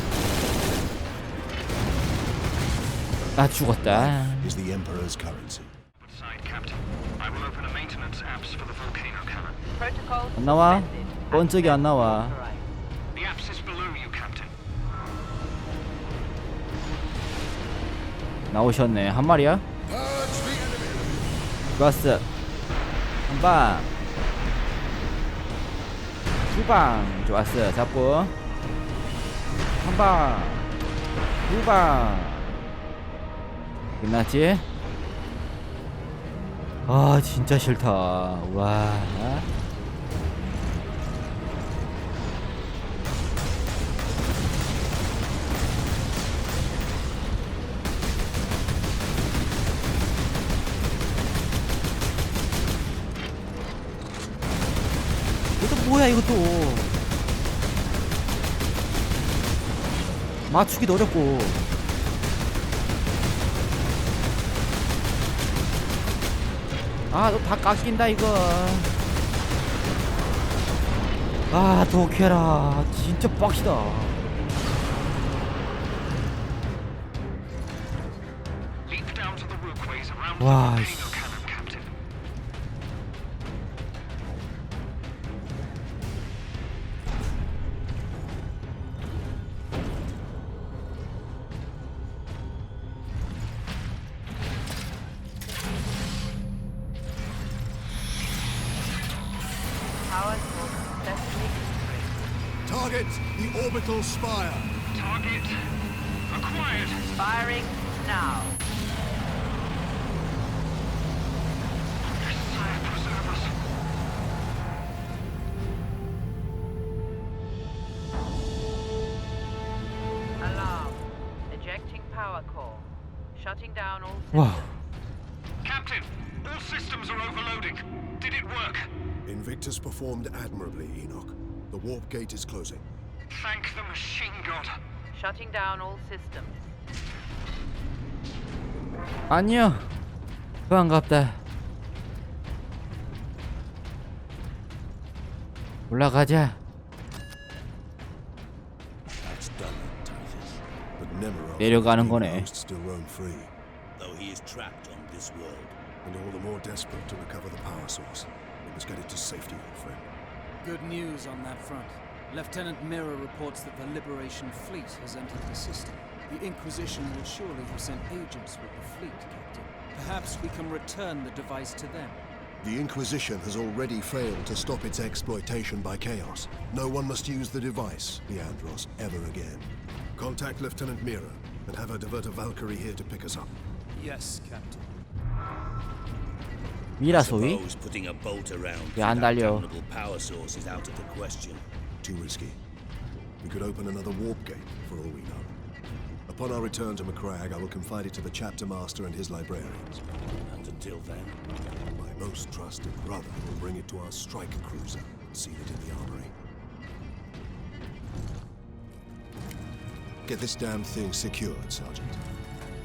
나 죽었다. Is the Emperor's currency. Side, Captain. I will open a maintenance apps for the volcano cannon. Protocol 안 나와? 번쩍이 안 나와. 나오셨네. 한 마리야? 좋았어. 한 방. 두 방. 좋았어. 잡고. 한 방. 두 방. 끝났지? 아, 진짜 싫다. 와. 이것도 맞추기도 어렵고. 아너 다 깎인다 이거. 아 독해라. 진짜 빡시다. Leap down orbital spire. Target acquired. Firing now. Sire, us. Alarm. Ejecting power core. Shutting down all 와 Captain, all systems are overloading. Did it work? Invictus performed admirably, Enoch. The warp gate is closing. Thank the machine god. Shutting down all systems. 안녕. 반갑다. 올라가자. That's done, Titus. But Nemeron 내려가는 거네. still roam free, though he is trapped on this world. and all the more desperate to recover the power source. We must get it to safety, old friend. Good news on that front. Lieutenant Mira reports that the Liberation Fleet has entered the system. The Inquisition will surely have sent agents with the fleet, Captain. Perhaps we can return the device to them. The Inquisition has already failed to stop its exploitation by Chaos. No one must use the device, Leandros, ever again. Contact Lieutenant Mira and have her divert a Valkyrie here to pick us up. Yes, Captain. Mira, 소위? 야, 안 달려. power source is out of the question. Too risky. We could open another warp gate, for all we know. Upon our return to Macragge, I will confide it to the chapter master and his librarians. And until then, My most trusted brother will bring it to our striker cruiser and seal it in the armory. Get this damn thing secured, Sergeant.